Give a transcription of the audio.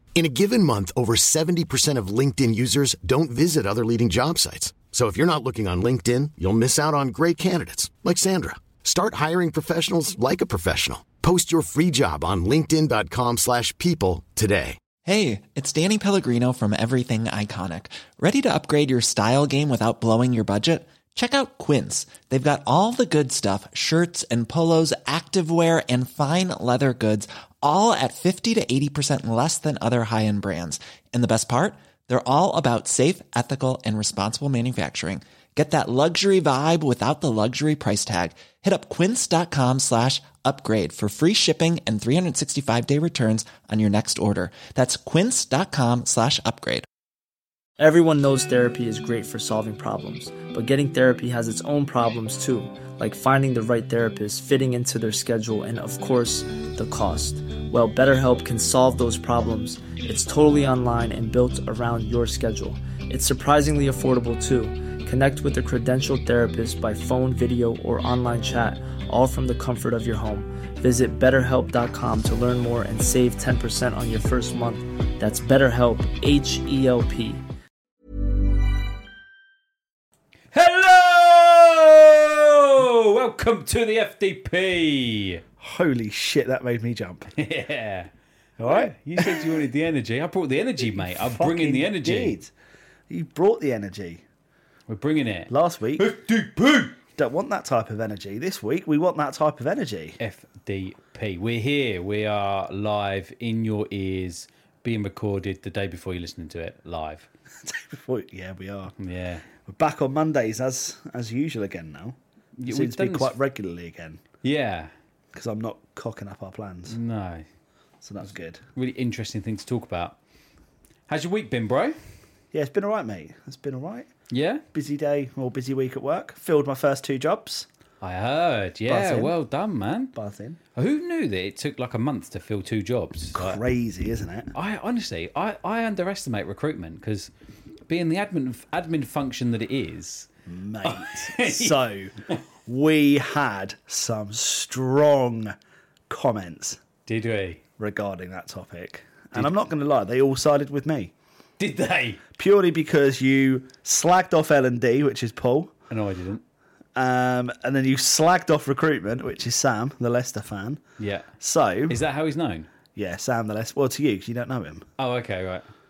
In a given month, over 70% of LinkedIn users don't visit other leading job sites. So if you're not looking on LinkedIn, you'll miss out on great candidates like Sandra. Start hiring professionals like a professional. Post your free job on linkedin.com slash people today. Hey, it's Danny Pellegrino from Everything Iconic. Ready to upgrade your style game without blowing your budget? Check out Quince. They've got all the good stuff, shirts and polos, activewear, and fine leather goods, all at 50 to 80% less than other high-end brands. And the best part? They're all about safe, ethical, and responsible manufacturing. Get that luxury vibe without the luxury price tag. Hit up quince.com slash upgrade for free shipping and 365-day returns on your next order. That's quince.com slash upgrade. Everyone knows therapy is great for solving problems, but getting therapy has its own problems too, like finding the right therapist, fitting into their schedule, and of course, the cost. Well, BetterHelp can solve those problems. It's totally online and built around your schedule. It's surprisingly affordable too. Connect with a credentialed therapist by phone, video, or online chat, all from the comfort of your home. Visit betterhelp.com to learn more and save 10% on your first month. That's BetterHelp, H E L P. Hello! Welcome to the FDP. Holy shit, that made me jump. Yeah. All right. You said you wanted the energy. I brought the energy, mate. I'm bringing the Fucking energy. did. You brought the energy We're bringing it. last week. FDP. Don't want that type of energy. This week, we want that type of energy. FDP. We're here. We are live in your ears, being recorded the day before you're listening to it live. Well, yeah, we are. Yeah. We're back on Mondays as as usual again now. Yeah, we've Seems to be done this- quite regularly again Yeah. because I'm not cocking up our plans. No. So that's good. Really interesting thing to talk about. How's your week been, bro? Yeah, it's been all right, mate. It's been all right. Yeah. Busy day or busy week at work. Filled my first two jobs. I heard. Yeah. Buzzing. Well done, man. Buzzing. Who knew that it took like a month to fill two jobs? Like, Crazy, isn't it? I honestly, I, I underestimate recruitment because being the admin admin function that it is, mate. so we had some strong comments did we? regarding that topic. And I'm not going to lie, they all sided with me. Did they? Purely because you slagged off L&D, which is Paul, No, I didn't. um, and then you slagged off recruitment, which is Sam, the Leicester fan. Yeah. So, Is that how he's known? yeah, Sam the Leicester. Well, to you, 'cause you don't know him. Oh, okay, right.